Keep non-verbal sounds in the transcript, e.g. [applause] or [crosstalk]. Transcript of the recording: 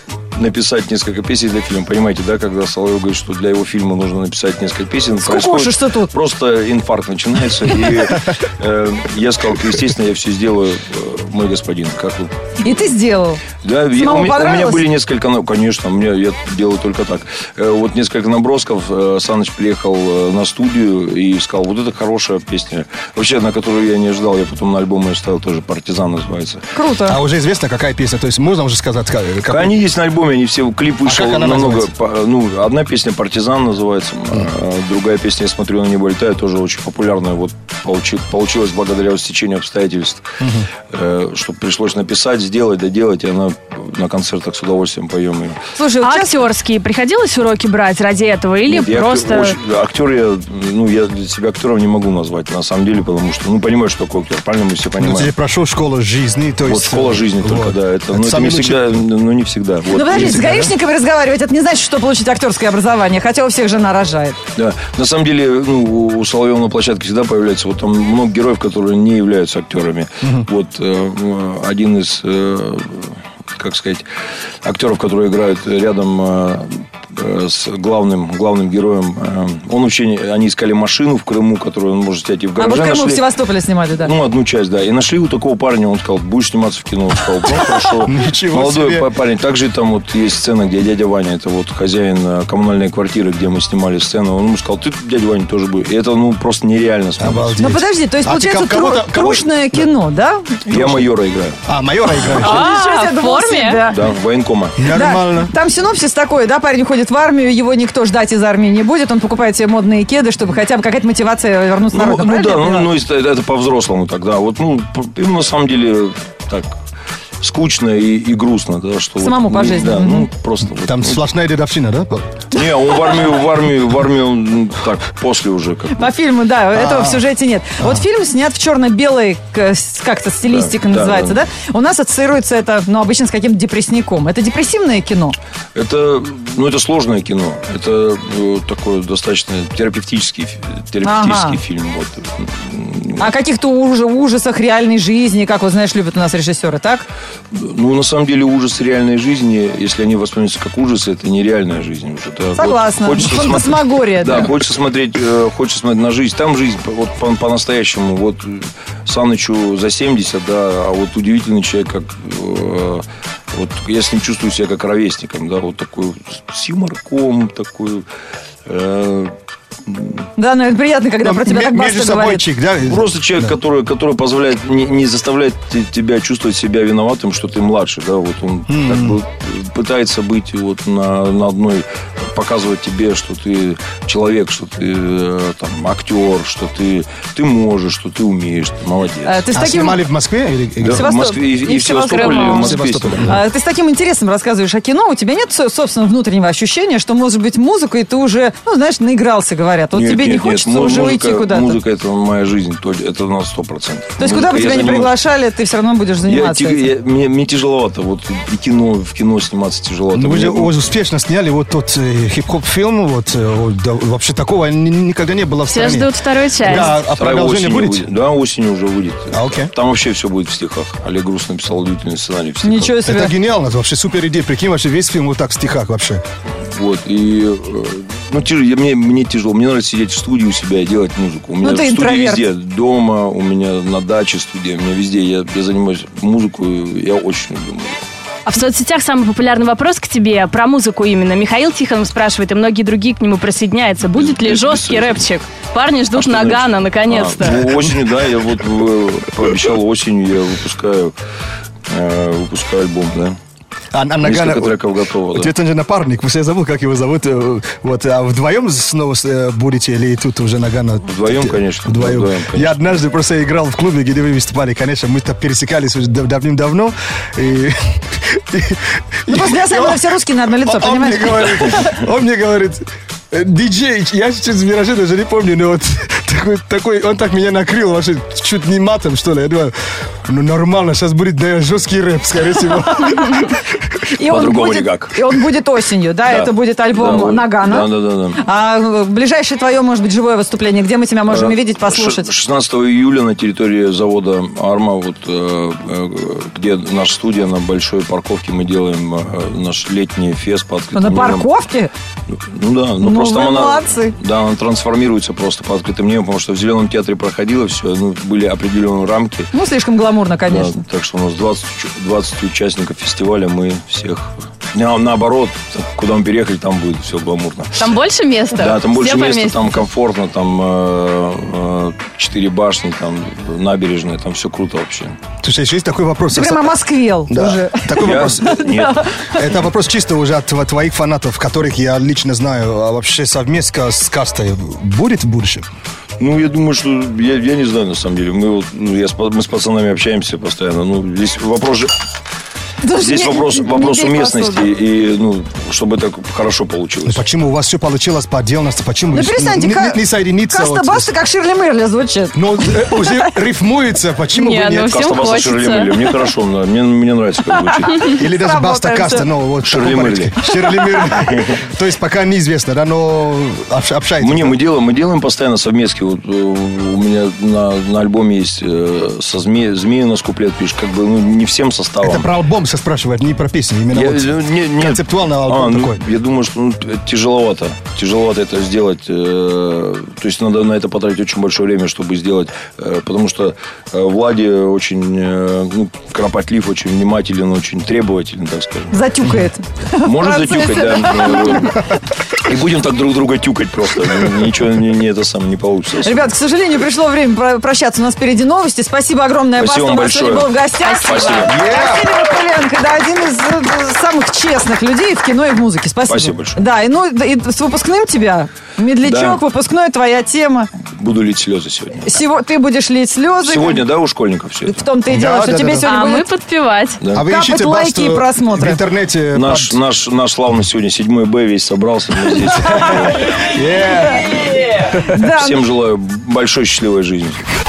написать несколько песен для фильма. Понимаете, да, когда Соловьев говорит, что для его фильма нужно написать несколько песен. происходит- что тут? Просто инфаркт начинается. И э, я сказал, естественно, я все сделаю, э, мой господин. Как вы И ты сделал. да, Самому я- у, меня, у меня понравилось? были несколько, ну, конечно, у меня, я делаю только так. Э, Вот несколько набросков. Э, Саныч приехал э, на студию и сказал, вот это хорошая песня. Вообще, на которую я не ожидал, я потом на альбом ее ставил, тоже «Партизан» называется. Круто. А уже известно, какая песня, то есть можно уже сказать, как- какую? Они есть на альбоме, они все, клип вышел как она намного... по- ну, одна песня «Партизан» называется, а, другая песня «Я смотрю на небо летаю», тоже очень популярная. Вот получи- получилось благодаря вот стечению обстоятельств, э, что пришлось написать, сделать, доделать, и она на концертах с удовольствием поем ее. Слушай, вот А сейчас- актерские приходилось уроки брать ради этого? Или Нет, я актер- просто... очень- актер я, ну, я себя актером не могу назвать, на самом деле, потому что, ну, понимаешь, что такое актер, правильно мы все Ну, ты понимаем. же прошел школу жизни, то есть... э, вот школа жизни только, вот. да. Это, ну, это самый не лучший- всегда, ну, не всегда. Вот. Ну подожди, с Всегда, да. гаишниками разговаривать, это не значит, что получить актерское образование, хотя у всех жена рожает. Да. На самом деле, ну, у- у Соловьева на площадке всегда появляется вот там много героев, которые не являются актерами. Вот э, м, один из, э, как сказать, актеров, которые играют рядом э, э, с главным, главным героем. э, Он вообще, не- они искали машину в Крыму, которую он может снять и в А вот гараже в Крыму в нашли. Севастополе снимали, да. Ну, одну часть, да. И нашли у такого парня, он сказал, будешь сниматься в кино. Он сказал, ну, хорошо. [laughs] Ничего Молодой себе. па- парень. Также там вот есть сцена, где дядя Ваня, это вот хозяин э, коммунальной квартиры, где мы снимали сцену. Он ему сказал, ты, дядя Ваня, тоже будешь. И это, ну, просто нереально смотреть. Обалдеть. Ну подожди, то есть А ты получается кого- кого-то- тру- кого- трушное кино, да? Ну, Я майора играю. А, майора играешь. А, Ничего себе, в думала, форме? себя. Да, военкома. Да, Нормально. там синопсис такой, да, парень уходит в армию, его никто ждать из армии не будет, он покупает себе модные кеды, чтобы хотя бы какая-то мотивация вернуться на Ну, родину, ну правильно да, я ну, поняла? ну, это, это по-взрослому тогда. Вот, ну, п- им на самом деле так. скучно и, и грустно. Да, что вот, Самому по ну, жизни. Да, Мгм. ну просто. вот. Там сплошная дедовщина, да? Не, он в армию, в армию, в армию он ну, так, после уже как. По фильму, А да, этого в А. сюжете нет. Вот фильм снят в черно-белой, к- с- как-то стилистика Да, да, называется, да? У нас ассоциируется это, ну, обычно с каким-то депрессником. Это депрессивное кино? Это, ну, это сложное кино. Это э, такой достаточно терапевтический, фи- терапевтический Ага. фильм. Вот. М, О каких-то уж- ужасах реальной жизни, как, вот знаешь, любят у нас режиссеры, так? Ну, на самом деле, ужас реальной жизни, если они воспринимаются как ужас, это нереальная жизнь уже. Да, вот Согласна. хочется смотреть- Фантасмагория, Да, да. хочется смотреть, э, хочется смотреть на жизнь. Там жизнь по- вот по- по-настоящему. Вот э, Санычу за 70, да, а вот удивительный человек, как э, вот я с ним чувствую себя как ровесником, да, вот такой вот с юморком, такой э, Да, ну это приятно, когда про тебя так между баста собой говорит. чик, да? Просто человек, который, который позволяет, не, не заставляет те- тебя чувствовать себя виноватым, что ты младше, да, вот он как бы пытается быть вот на, на одной, показывать тебе, что ты человек, что ты э, там актер, что ты, ты можешь, что ты умеешь, ты молодец. Э, Ты с А таким... снимали в Москве? или- или- Да, Севастоп- в Москве и, и и в в Севастополе, Севастополе. и в Москве. Севастополь, снимали. А, Ты с таким интересом рассказываешь о кино, у тебя нет со- собственного внутреннего ощущения, что, может быть, музыкой ты уже, ну, знаешь, наигрался, говорят. Вот Нет, тебе нет, не нет, хочется му- уже музыка- уйти куда-то. Музыка – это моя жизнь, то- это на 100%. То есть, куда бы тебя не приглашали, ты все равно будешь Я, заниматься. тяг- этим. я- мне, мне тяжеловато, вот и кино, в кино сниматься тяжеловато. Ну, вы же Мне- у- успешно сняли вот тот э, хип-хоп фильм, вот э, вот, да, вообще такого ни- никогда не было в Все стране. ждут вторую часть. Да, а Вторая продолжение осенью будет? Да, осенью уже выйдет. А, окей. Там вообще все будет в стихах. Олег Груз написал удивительный сценарий в стихах. Ничего себе. Это гениально, это вообще супер идея. Прикинь, вообще весь фильм вот так в стихах вообще. Вот, и... э, Ну, тяж- я- мне, мне тяжело. Мне нравится сидеть в студии у себя и делать музыку. У меня Ну, ты студия интроверт. везде. Дома, у меня на даче студия, у меня везде. Я, я занимаюсь музыкой, я очень люблю музыку. А в соцсетях самый популярный вопрос к тебе про музыку именно. Михаил Тихонов спрашивает, и многие другие к нему присоединяются. Будет ли Без- без жесткий связи. рэпчик? Парни ждут что значит? Нагана, А, наконец-то. ну, осенью, да, я вот э, пообещал осенью, я выпускаю, э, выпускаю альбом, да. А, а Нагана- Несколько треков готово, да. Вот это же напарник, потому что я забыл, как его зовут. э, Вот, а вдвоем снова с- э, будете или тут уже Нагана? Вдвоем, Т- т- конечно, Вдвоем. вдвоем, конечно. Я однажды просто играл в клубе, где вы выступали. Конечно, мы там пересекались уже дав- давным-давно. И... [laughs] Ну, просто для И он- Саймона все русские на одно лицо, он, он мне Ну, понимаешь? говорит, он мне говорит, «Э, диджей, я сейчас вираже даже не помню, но вот [laughs] такой, такой, он так меня накрыл вообще чуть не матом, что ли. Я думаю, ну нормально, сейчас будет, наверное, жесткий рэп, скорее всего. И он, По-другому будет, никак. и он будет осенью, да? Да. А Это будет альбом Да, вот. Нагана. Да, да, да, да. А э, ближайшее твое, может быть, живое выступление, где мы тебя можем Э, увидеть, послушать? ш- 16 июля на территории завода «Арма», вот, э, э, где наша студия, на большой парковке мы делаем э, наш летний фест. По Ну, открытым на небом. парковке? Ну да, ну, Ну, просто вы там она, молодцы. Да, она трансформируется просто по открытым небом, потому что в «Зеленом театре» проходило все, ну, были определенные рамки. Ну, слишком гламурно, Да, конечно. так что у нас 20, уч- 20 участников фестиваля, мы всех... На- наоборот, куда мы переехали, там будет все гламурно. Там больше места? Да, там больше Все места, поместятся? там комфортно, там э, э, четыре башни, там набережная, там все круто вообще. [laughs] Слушай, еще есть такой вопрос. Ты прямо москвел Да. уже. Такой Я- вопрос. [laughs] Нет, Это вопрос чисто уже от тво- твоих фанатов, которых я лично знаю. А вообще совместка с кастой будет в будущем? ну я думаю, что я, я не знаю на самом деле. Мы вот, ну, я с па- мы с пацанами общаемся постоянно. Ну здесь вопрос же, Даже здесь не- вопрос не вопрос бей уместности посуду. и ну чтобы это хорошо Ну, получилось. почему у вас все получилось по отдельности? Почему Ну, перестаньте, не, ка- не- не соединиться? Каста вот? Баста как Ширли Мерли звучит. Но э, [laughs] уже рифмуется, почему Не, бы ну нет? всем Каста Баса хочется. Шерлемели. Мне хорошо, да, мне, мне нравится, как [laughs] звучит. Или даже Баста Каста, ну вот в таком Ширли Мырли. порядке. Ширли [laughs] Мырли. То есть пока неизвестно, да, но общ- общаетесь. Мне мы делаем, мы делаем постоянно совместки. Вот э, у меня на, на альбоме есть э, со зме, змеи у нас куплет пишет, как бы ну, не всем составом. Это про альбом сейчас спрашивают, не про песни, именно Я, Ну, вот. э, не- не- концептуально А, альбом ну, такой. Я думаю, что ну, т- тяжеловато. Тяжеловато это сделать. э, то есть надо на это потратить очень большое время, чтобы сделать. э, потому что э, Влади очень э, ну, кропотлив, очень внимателен, очень требователен, так скажем. Затюкает. [laughs] Может процессе. затюкать, да. э, И будем так друг друга тюкать просто. Ничего не, не это сам не получится. Ребят, к сожалению, пришло время про- прощаться. У нас впереди новости. Спасибо огромное, Баста. Спасибо вам У нас сегодня был большое. в гостях. Спасибо. Василий Вакуленко, да, один из э, самых честных людей в кино и в музыке. Спасибо. Спасибо большое. Да, и, ну, да, и с выпускным тебя. Медлячок, Да. выпускной, твоя тема. Буду лить слезы сегодня. Сего- ты будешь лить слезы. Сегодня, да, у школьников все В том-то и Да, дело, что да, тебе да, да. сегодня А мы будет... подпевать. Да. А вы Капать ищите лайки басту и просмотры. в интернете? Наш, наш, наш славный сегодня 7 Б весь собрался. Мы здесь. Yeah. Да, Всем желаю большой счастливой жизни.